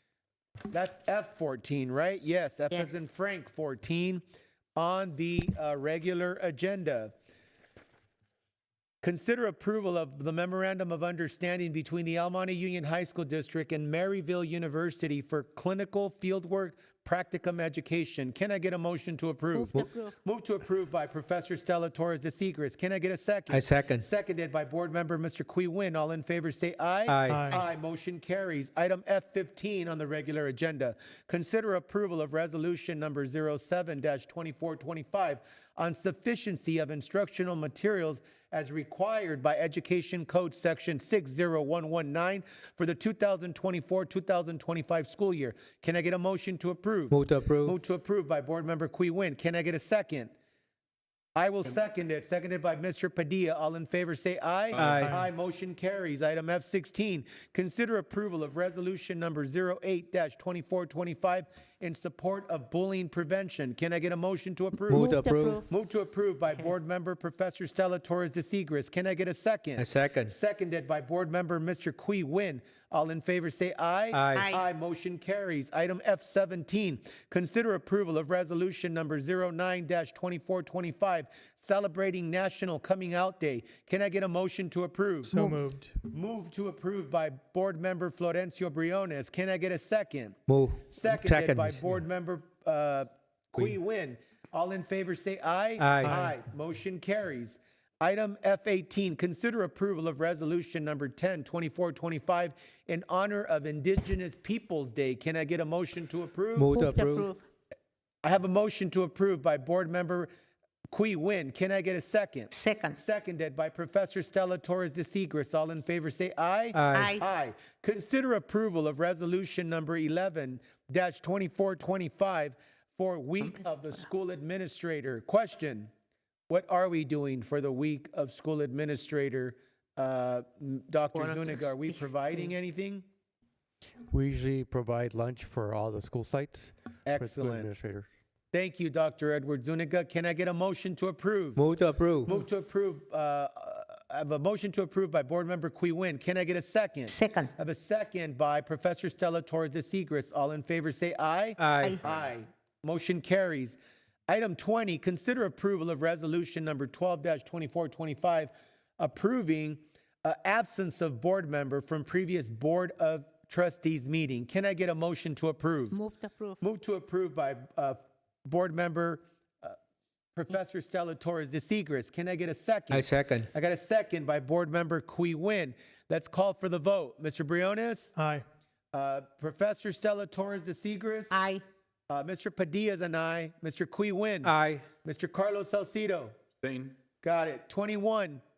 That's F14, right? Yes, F as Yes. in Frank 14 on the uh, regular agenda. Consider approval of the Memorandum of Understanding between the El Monte Union High School District and Maryville University for clinical fieldwork practicum education. Can I get a motion to approve? Move to approve. Move to approve by Professor Stella Torres de Seigres. Can I get a second? I second. Seconded by Board Member Mr. Qui Win. All in favor say aye. Aye. Aye. Aye. Motion carries. Item F15 on the regular agenda. Consider approval of resolution number 07-2425 on sufficiency of instructional materials as required by Education Code Section 60119 for the 2024-2025 school year. Can I get a motion to approve? Move to approve. Move to approve by Board Member Qui Win. Can I get a second? I will second it. Seconded by Mr. Padilla. All in favor say aye. Aye. Aye. Motion carries. Item F16, consider approval of resolution number 08-2425 in support of bullying prevention. Can I get a motion to approve? Move to approve. Move to approve by Board Member Professor Stella Torres de Seigres. Can I get a second? I second. Seconded by Board Member Mr. Qui Win. All in favor say aye. Aye. Aye. Motion carries. Item F17, consider approval of resolution number 09-2425, celebrating National Coming Out Day. Can I get a motion to approve? So moved. Move to approve by Board Member Florencio Briones. Can I get a second? Move. Seconded by Second. Board Member uh, Qui Win. All in favor, say aye. Aye. Aye. Motion carries. Item F18, consider approval of resolution number 10, 2425 in honor of Indigenous Peoples Day. Can I get a motion to approve? Move to Move to approve. approve. I have a motion to approve by Board Member Qui Win. Can I get a second? Second. Seconded by Professor Stella Torres de Seigres. All in favor, say aye. Aye. Aye. Consider approval of resolution number 11 2425 for week of the school administrator. Question. What are we doing for the week of school administrator? Uh, m- Dr. Zuniga, are we providing anything? We usually provide lunch for all the school sites. for the school Excellent. Administrators. Thank you, Dr. Edward Zuniga. Can I get a motion to approve? Move to approve. Move to approve, uh, uh, I have a motion to approve by Board Member Qui Win. Can I get a second? Second. I have a second by Professor Stella Torres de Seigres. All in favor, say aye. Aye. Aye. Motion carries. Item 20, consider approval of resolution number 12-2425, approving uh, absence of board member from previous Board of Trustees meeting. Can I get a motion to approve? Move to approve. Move to approve by uh, Board Member uh, Professor Stella Torres de Seigres. Can I get a second? I second. I got a second by Board Member Qui Win. Let's call for the vote. Mr. Briones, Aye. uh, Professor Stella Torres de Seigres, Aye. uh, Mr. Padilla is an aye. Mr. Qui Win, Aye. Mr. Carlos Salcido. Got it. 21,